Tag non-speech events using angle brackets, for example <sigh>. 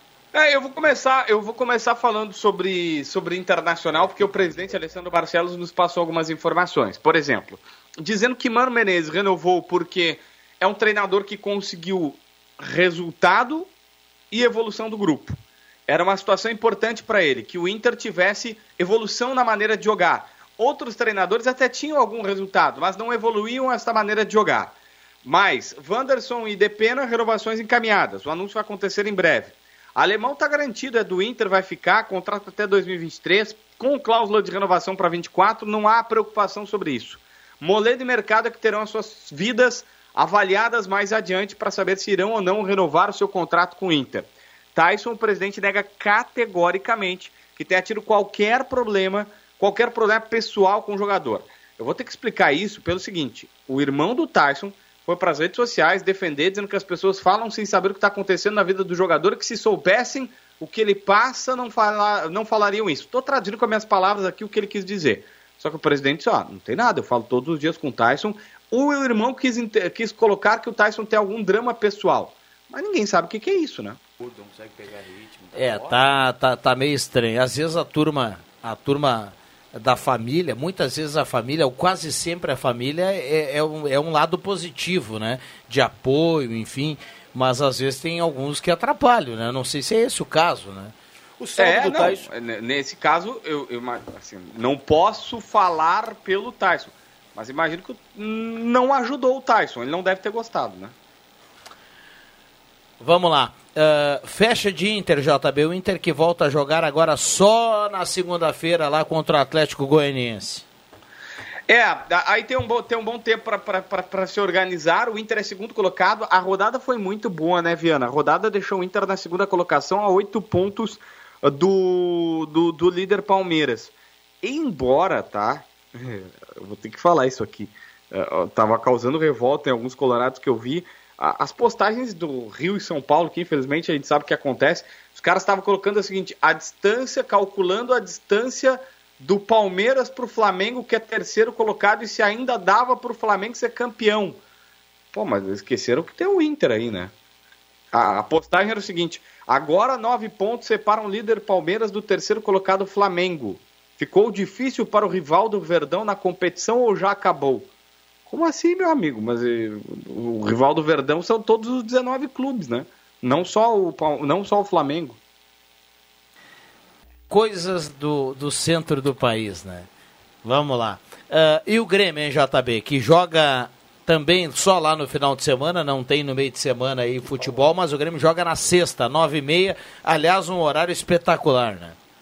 É, eu vou começar, eu vou começar falando sobre, sobre internacional, porque o presidente Alessandro Barcelos nos passou algumas informações. Por exemplo, dizendo que Mano Menezes renovou porque é um treinador que conseguiu resultado e evolução do grupo. Era uma situação importante para ele, que o Inter tivesse evolução na maneira de jogar. Outros treinadores até tinham algum resultado, mas não evoluíam esta maneira de jogar. Mas Wanderson e Depena, renovações encaminhadas. O anúncio vai acontecer em breve. Alemão está garantido, é do Inter, vai ficar, contrato até 2023, com cláusula de renovação para 24, não há preocupação sobre isso. Moledo e Mercado é que terão as suas vidas avaliadas mais adiante para saber se irão ou não renovar o seu contrato com o Inter. Tyson, o presidente, nega categoricamente que tenha tido qualquer problema, qualquer problema pessoal com o jogador. Eu vou ter que explicar isso pelo seguinte: o irmão do Tyson foi para as redes sociais defender, dizendo que as pessoas falam sem saber o que está acontecendo na vida do jogador, e que se soubessem o que ele passa, não, fala, não falariam isso. Estou traduzindo com as minhas palavras aqui o que ele quis dizer. Só que o presidente disse, ó, não tem nada, eu falo todos os dias com o Tyson. O meu irmão quis, inte- quis colocar que o Tyson tem algum drama pessoal. Mas ninguém sabe o que, que é isso, né? É, tá, tá, tá meio estranho. Às vezes a turma, a turma da família, muitas vezes a família, ou quase sempre a família, é, é, um, é um lado positivo, né? De apoio, enfim. Mas às vezes tem alguns que atrapalham, né? Não sei se é esse o caso, né? O saldo É, do Tyson. não, n- nesse caso, eu, eu ima- assim, não posso falar pelo Tyson. Mas imagino que hum, não ajudou o Tyson, ele não deve ter gostado, né? Vamos lá. Ah, fecha de Inter, JB. O Inter que volta a jogar agora só na segunda-feira lá contra o Atlético Goianiense. É, a- aí tem um bom, tem um bom tempo para se organizar. O Inter é segundo colocado. A rodada foi muito boa, né, Viana? A rodada deixou o Inter na segunda colocação a oito pontos ah, do, do, do líder Palmeiras. Embora, tá? <laughs> Eu vou ter que falar isso aqui. Eh, ó, Tava causando revolta em alguns colorados que eu vi. A- As postagens do Rio e São Paulo, que infelizmente a gente sabe o que acontece, os caras estavam colocando o seguinte: a distância, calculando a distância do Palmeiras pro Flamengo, que é terceiro colocado, e se ainda dava pro Flamengo ser campeão. Pô, mas esqueceram que tem o Inter aí, né? A, a postagem era o seguinte: agora nove pontos separam o líder Palmeiras do terceiro colocado Flamengo. Ficou difícil para o rival do Verdão na competição ou já acabou? Como assim, meu amigo? Mas eh, o rival do Verdão são todos os 19 clubes, né? Não só o, Pal- não só o Flamengo. coisas do, do centro do país, né? Vamos lá. Ah, e o Grêmio, hein, JB, que joga também só lá no final de semana, não tem no meio de semana aí futebol, mas o Grêmio joga na sexta, nove e meia, aliás, um horário espetacular, né?